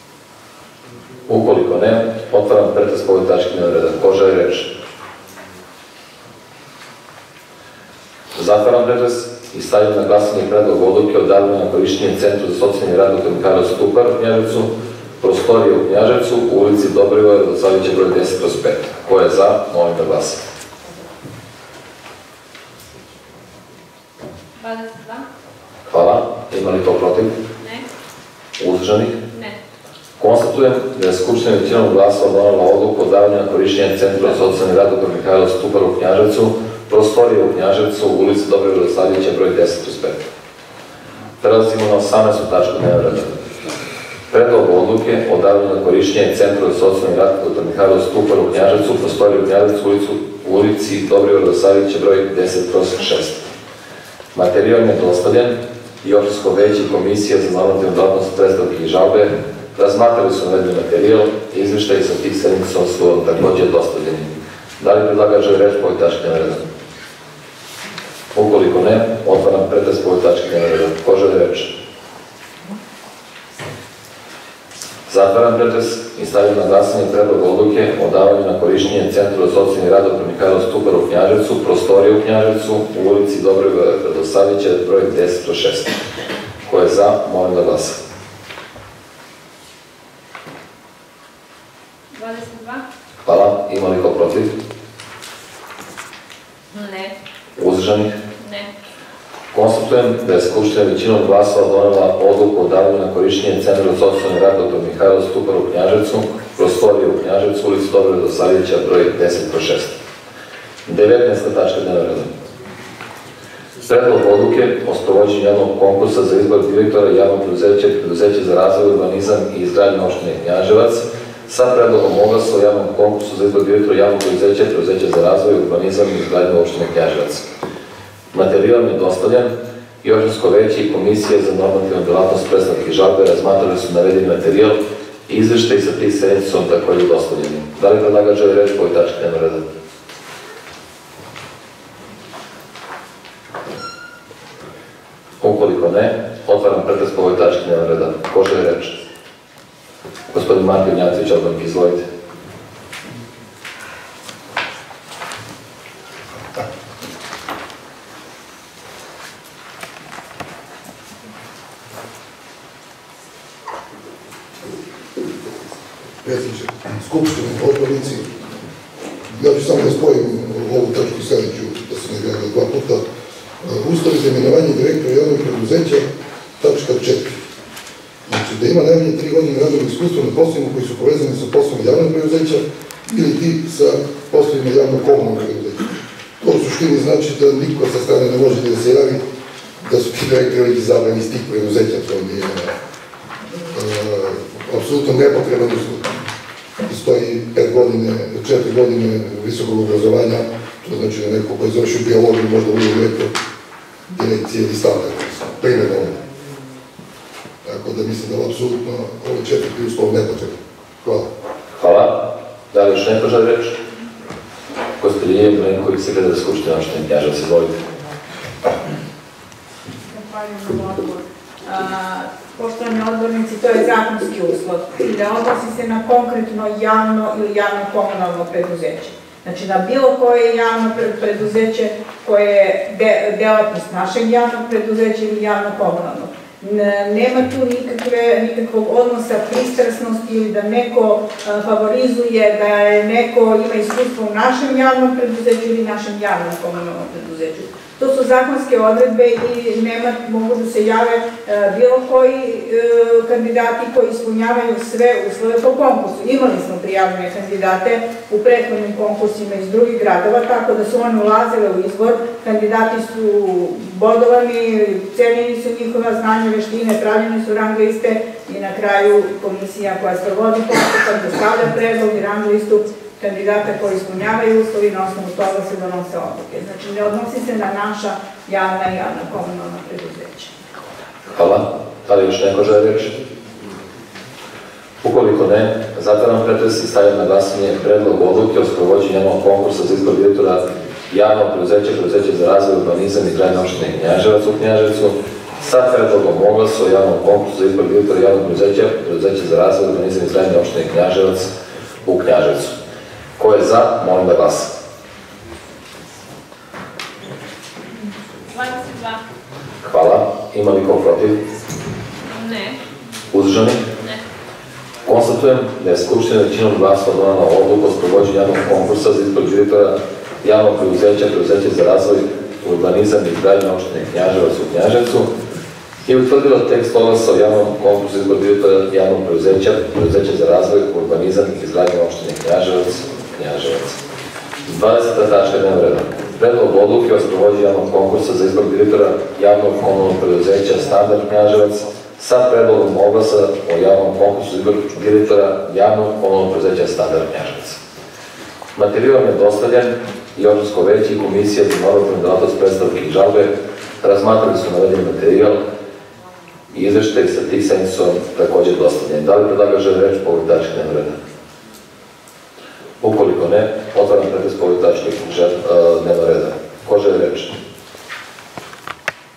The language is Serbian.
Ukoliko ne, otvaram pretres po ovoj tački dnevnog reda. Ko želi reč? Zatvaram pretres i stavljam na glasanje predlog odluke o davanju na korišćenje Centru za socijalni rad dr. Mihajlo Stupar u Knjaževcu, prostorije u Knjaževcu, u ulici Dobrivoja do Savića broj 10 kroz 5. Ko je za, molim da glasa. Dvadeset dva. Hvala. Ima li ko protiv? Ne. Uzdržanih? Ne. Konstatujem da je Skupština većinom glasova donala odluku o davanju na korišćenje Centra za socijalni rad dr. Mihajlo Stupar u Knjaževcu, prostorije u Knjaževcu, u ulici Dobrivoja do Savića broj 10 kroz 5. Prelazimo na 18. tačku dnevnog reda. Predlog odluke o davanju na korišćenje Centra za socijalni rad dr. Mihajlo Stupar u Knjaževcu, prostoriju u Knjaževcu, ulicu, u ulici Dobrivoja Dosavića, broj 10 prosek 6. Materijal je dostavljen i opštinsko veće i komisija za normativnu dopnost predstavke i žalbe razmatrali su navedeni materijal i izveštaji sa tih sedmica su takođe dostavljeni. Da li predlagač želi reč po ovoj tački dnevnog? Ukoliko ne, otvaram pretres po ovoj tački dnevnog reda. Ko želi reč? Zatvaram pretres i stavljam na glasanje predlog odluke o davanju na korišćenje Centru za socijalni rad dr. Mihajlo Stupar u Knjaževcu, prostorije u Knjaževcu, u ulici Dobrega Radosavljeća, broj 10 6. Ko je za, molim da glasa. 22. Hvala. Ima li ko protiv? Ne. Uzdržanih? Konstatujem da je Skupština većinom glasova donela odluku o davanju na korišćenje Centra za socijalni rad dr. Mihajlo Stupar u Knjaževcu, prostorije u Knjaževcu, ulici Dobrega Radosavljeća, broj 10 6. 19. tačka dnevnog reda. Predlog odluke o sprovođenju javnog konkursa za izbor direktora javnog preduzeća i preduzeća za razvoj, urbanizam i izgradnju opštine Knjaževac sa predlogom oglasa o javnom konkursu za izbor direktora javnog preduzeća i preduzeća za razvoj, urbanizam i izgradnju opštine Knjaževac. Materijal je dostavljen i opštinsko veće i komisije za normativnu delatnost predstavke žalbe razmatrali su navedeni materijal i izveštaj sa tih vam takođe dostavljeni. Da li predlagač želi reč po ovoj tački dnevnog reda? Ukoliko ne, otvaram pretres po ovoj tački dnevnog reda. Ko želi reč? Gospodin Martin Jacvić, odmah izvolite. Skupštine, odbornici. Ja ću samo da spojim ovu tačku sledeću, da se ne gleda dva puta. Ustav za imenovanje direktora javnog preduzeća, tačka 4. Znači, da ima najmanje tri godine radnog iskustva na poslovima koji su povezani sa poslovima javnog preduzeća ili ti sa poslovima javnog komunalnog preduzeća. To u suštini znači da niko sa strane ne može da se javi da su ti direktori izabrani iz tih preduzeća, to mi je uh, apsolutno nepotreban uslov. Stoji pet godine, četiri godine visokog obrazovanja, to znači da neko ko je završio biologiju možda bude direktor direkcije ili stavlja, primjena ovo. Tako da mislim da je apsolutno ove četiri uslov nepotreban. Hvala. Hvala. Da li još neko želi reč? Gospodin Ivan Milenković, sekretar Skupštine opštine Knjaževac, izvolite. Zahvaljujem na odgovor. Poštovani odbornici, to je zakonski uslov i da odnosi se na konkretno javno ili javno komunalno preduzeće. Znači na bilo koje javno pre- preduzeće koje je de, delatnost našeg javnog preduzeća ili javno komunalno. N- Nema tu nikakve, nikakvog odnosa pristrasnosti ili da neko favorizuje, da je neko ima iskustvo u našem javnom preduzeću ili našem javnom komunalnom preduzeću. To su zakonske odredbe i nema, mogu da se jave e, bilo koji e, kandidati koji ispunjavaju sve uslove po konkursu. Imali smo prijavljene kandidate u prethodnim konkursima iz drugih gradova, tako da su oni ulazile u izbor. Kandidati su bodovani, cenjeni su njihova znanja, veštine, pravljene su rang liste i na kraju komisija koja sprovodi postupak dostavlja predlog i rang listu kandidata koji ispunjavaju uslovi na osnovu toga se donose odluke. Znači ne odnosi se na naša javna i javna komunalna preduzeća. Hvala. Da li još neko želi reč? Ukoliko ne, zatvaram pretres i stavljam na glasanje predlog odluke o sprovođenju jednog konkursa za izbor direktora javnog preduzeća, preduzeća za razvoj, urbanizam i gradnje opštine Knjaževac u Knjaževcu sa predlogom oglasa o javnom konkursu za izbor direktora javnog preduzeća, preduzeća za razvoj, urbanizam i gradnje opštine Knjaževac u Knjaževcu. Ko je za, molim da glasa. 22. Hvala. Ima li ko protiv? Ne. Uzdržani? Ne. Konstatujem da je Skupština većinom glasova donala odluku o sprovođenju javnog konkursa za izbor direktora javnog preduzeća, preduzeća za razvoj, urbanizam i izgradnju opštine Knjaževac u Knjaževcu i utvrdila tekst oglasa o javnom konkursu izbor direktora javnog preduzeća, preduzeća za razvoj, urbanizam i izgradnju opštine Knjaževac, Knjaževac. 20. tačka dnevnog reda. Predlog odluke o sprovođenju javnog konkursa za izbor direktora javnog komunalnog preduzeća Standard Knjaževac sa predlogom oglasa o javnom konkursu za izbor direktora javnog komunalnog preduzeća Standard Knjaževac. Materijal je dostavljen i opštinsko veće i komisija za normativnu delatnost predstavke i žalbe razmatrali su navedeni materijal i izveštaj sa tih vam također dostavljeni. Da li predlaga želi reč po ovoj tački dnevnog reda? Ukoliko ne, otvaram pretres po ovoj tački e, dnevnog reda. Ko želi reč?